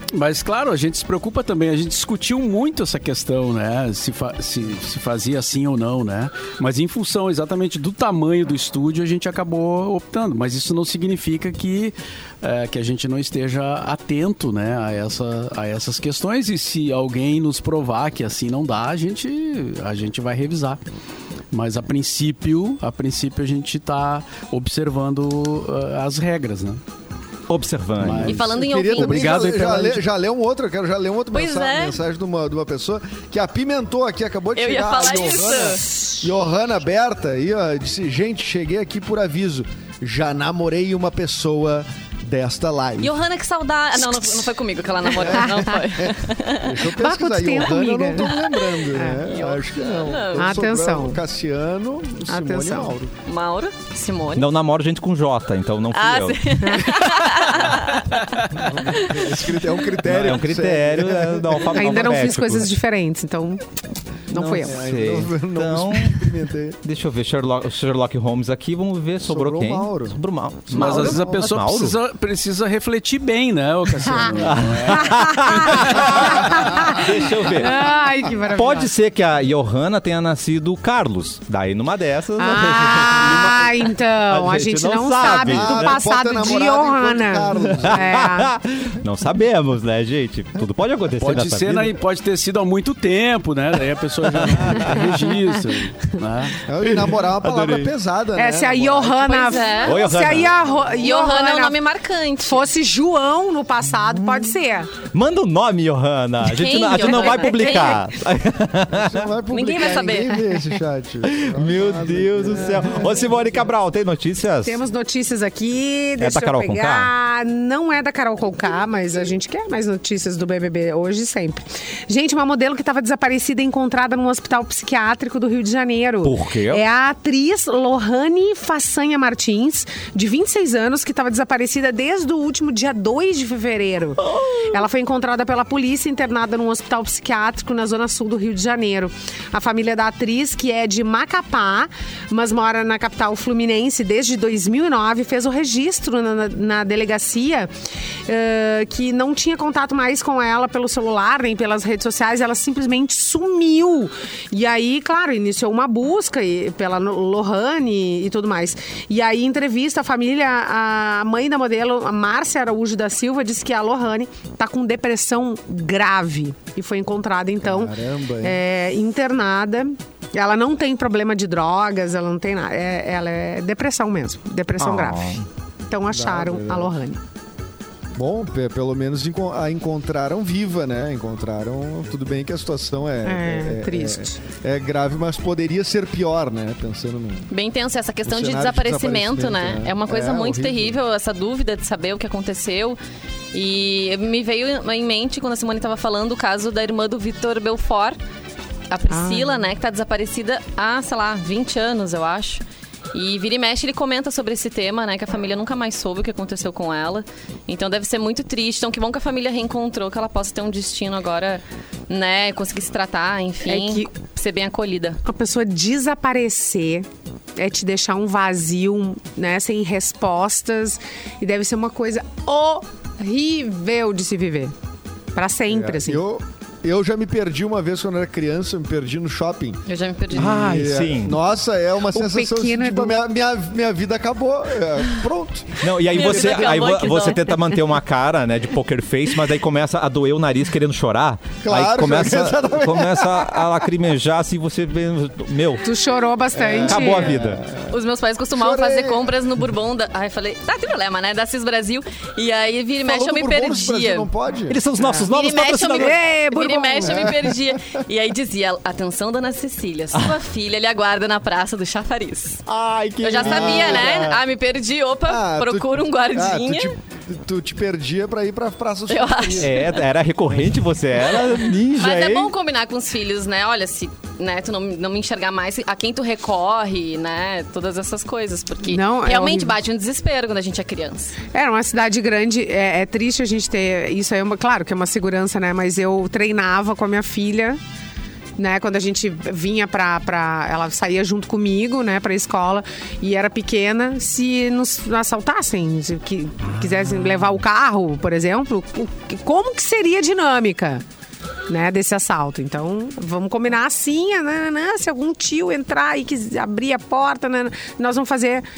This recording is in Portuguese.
Mas claro, a gente se preocupa também, a gente discutiu muito essa questão, né? Se, fa- se, se fazia assim ou não, né? Mas em função exatamente do tamanho do estúdio, a gente acabou optando. Mas isso não significa que, eh, que a gente não esteja atento né, a, essa, a essas questões. E se alguém nos provar que assim não dá, a gente, a gente vai revisar. Mas a princípio, a princípio a gente está observando eh, as regras, né? Observando. Mas- E falando em Eu queria ouvintes. também Obrigado já, aí já, pela- le- já leu um outro, eu quero já ler um outro Pois mensagem, é. mensagem de uma, de uma pessoa que apimentou aqui, acabou de Eu ia chegar. falar a Johanna, Johanna Berta aí, ó, disse, gente, cheguei aqui por aviso, já namorei uma pessoa desta live. Johanna, que saudade. Ah, Não, não, não foi comigo que ela namorou, não foi. Deixa eu Bah, quanto pesquisar, tempo, Johanna eu não amiga? tô me lembrando, né? Johanna. Acho que não. Eu Atenção. sou Bruno, Cassiano, Simone Atenção. e Mauro. Mauro, Simone. Não namoro gente com J, então não fui Ah, eu. sim. Esse critérios é um Não, critério. né? é um critério é, do alfa- Ainda não fiz alfabético. coisas diferentes, então não, foi eu. Ai, Sei. não, Então, não experimentei. deixa eu ver Sherlock, Sherlock Holmes aqui. Vamos ver, sobrou, Sobrou quem? Mauro. Sobrou Mauro. é Mas às vezes a pessoa Mauro? precisa, precisa refletir bem, né, ô Cassiano? Ah, Deixa eu É ver. Ai, que maravilha. Pode ser que a Johanna tenha nascido Carlos. Daí numa dessas. Ah, então. A gente, não, sabe, Ah, do não passado pode ter de namorado enquanto Johanna. Carlos. É. né? não sabemos, né, gente? Tudo pode acontecer Pode tá nessa ser, vida. né, e pode ter sido há muito tempo, né? Daí a pessoa registro. né? E namorar é uma palavra Adorei. pesada, né? É, se a Namorar. Johanna. Pois é. Oi, Se a Iohanna, Johanna é um nome marcante. fosse João no passado, pode ser. Manda o nome, Johanna. A gente, Quem, não, a gente não vai Johanna? publicar. Você não vai publicar, Ninguém vai saber. Ninguém vê esse chat. Meu Deus do céu. Ô, Simone Cabral, tem notícias? Temos notícias aqui. Deixa da Carol eu pegar. Não é da Carol Conká, mas a gente quer mais notícias do BBB hoje e sempre. Gente, uma modelo que estava desaparecida é encontrada num hospital psiquiátrico do Rio de Janeiro. Por quê? É a atriz Lohane Façanha Martins, de 26 anos, que estava desaparecida desde o último dia 2 de fevereiro. Ela foi encontrada pela polícia internada num hospital psiquiátrico na zona sul do Rio de Janeiro. A família da atriz, que é de Macapá, mas mora na capital fluminense desde 2009, fez o registro na, na- na delegacia eh, que não tinha contato mais com ela pelo celular nem pelas redes sociais. Ela simplesmente sumiu. E aí, claro, iniciou uma busca e- pela No- Lohane e tudo mais. E aí, em entrevista, a família, a mãe da modelo, a Márcia Araújo da Silva, disse que a Lohane tá com depressão grave e foi encontrada, então, Caramba, hein? é, internada. Ela não tem problema de drogas, ela não tem nada. É- ela é depressão mesmo, Ah. depressão grave. Então acharam a Lohane. Bom, pe- pelo menos enco- a encontraram viva, né? Encontraram. Tudo bem que a situação é. É, triste. É, é grave, mas poderia ser pior, né? Pensando no. Bem tenso essa questão O de cenário de desaparecimento, desaparecimento, né? né? É uma coisa É, muito horrível. terrível, essa dúvida de saber o que aconteceu. E me veio em mente, quando a Simone estava falando, o caso da irmã do Vitor Belfort, a Priscila, né? Que tá desaparecida há, sei lá, 20 anos, eu acho. E vira e mexe, ele comenta sobre esse tema, né? Que a família nunca mais soube o que aconteceu com ela. Então deve ser muito triste. Então que bom que a família reencontrou, que ela possa ter um destino agora, né? Conseguir se tratar, enfim. É que- Ser bem acolhida. A pessoa desaparecer é te deixar um vazio, né? Sem respostas. E deve ser uma coisa horrível de se viver. Pra sempre, É, assim. É, Eu, eu já me perdi uma vez quando era criança, eu me perdi no shopping. Eu já me perdi. Ai, E, é, sim. Nossa, é uma sensação de, pequeno tipo, é Edu. minha, minha, minha vida acabou. é, pronto. Não, e aí Meu você, Deus, aí acabou vo- aqui, você não. tenta manter uma cara, né, de poker face, mas aí começa a doer o nariz querendo chorar. Claro, aí começa, exatamente. começa a lacrimejar, assim, você vê, meu, Tu chorou bastante. É. acabou a vida. Os meus pais costumavam Chorei. fazer compras no Bourbon. Da... Ai, falei, tá, tem problema, né? Da Cis Brasil. E aí, vira e mexe, Falou eu do me tá- Bourbon, esse Brasil perdia. Não pode? Eles são os nossos Ah. novos Vira e mexe, eu me, patrocinadores. Ei, vira e Bourbon. mexe, eu É. me perdia. E aí dizia, atenção, dona Cecília, sua Ah. filha lhe aguarda na Praça do Chafariz. Ai, que Eu já sabia, né? Ah, me perdi, opa, Ah, tu- procura um guardinha. Ah, tu, te, tu te perdia pra ir pra Praça do Eu Chapéu. acho. É, era recorrente você, era ninja, Mas é hein? bom combinar com os filhos, né? Olha, se né, tu não, não me enxergar mais, a quem tu recorre, né? Todas essas coisas. Porque Não, é realmente horrível. bate um desespero quando a gente é criança. Era uma cidade grande, é, é triste a gente ter. Isso aí é uma, claro que é uma segurança, né? Mas eu treinava com a minha filha. Né, quando a gente vinha pra, pra. Ela saía junto comigo, né, pra escola, e era pequena. Se nos assaltassem, se que, quisessem levar o carro, por exemplo, o que- como que seria a dinâmica né, desse assalto? Então, vamos combinar assim, ah, nananã, se algum tio entrar e quis abrir a porta, nananã, nós vamos fazer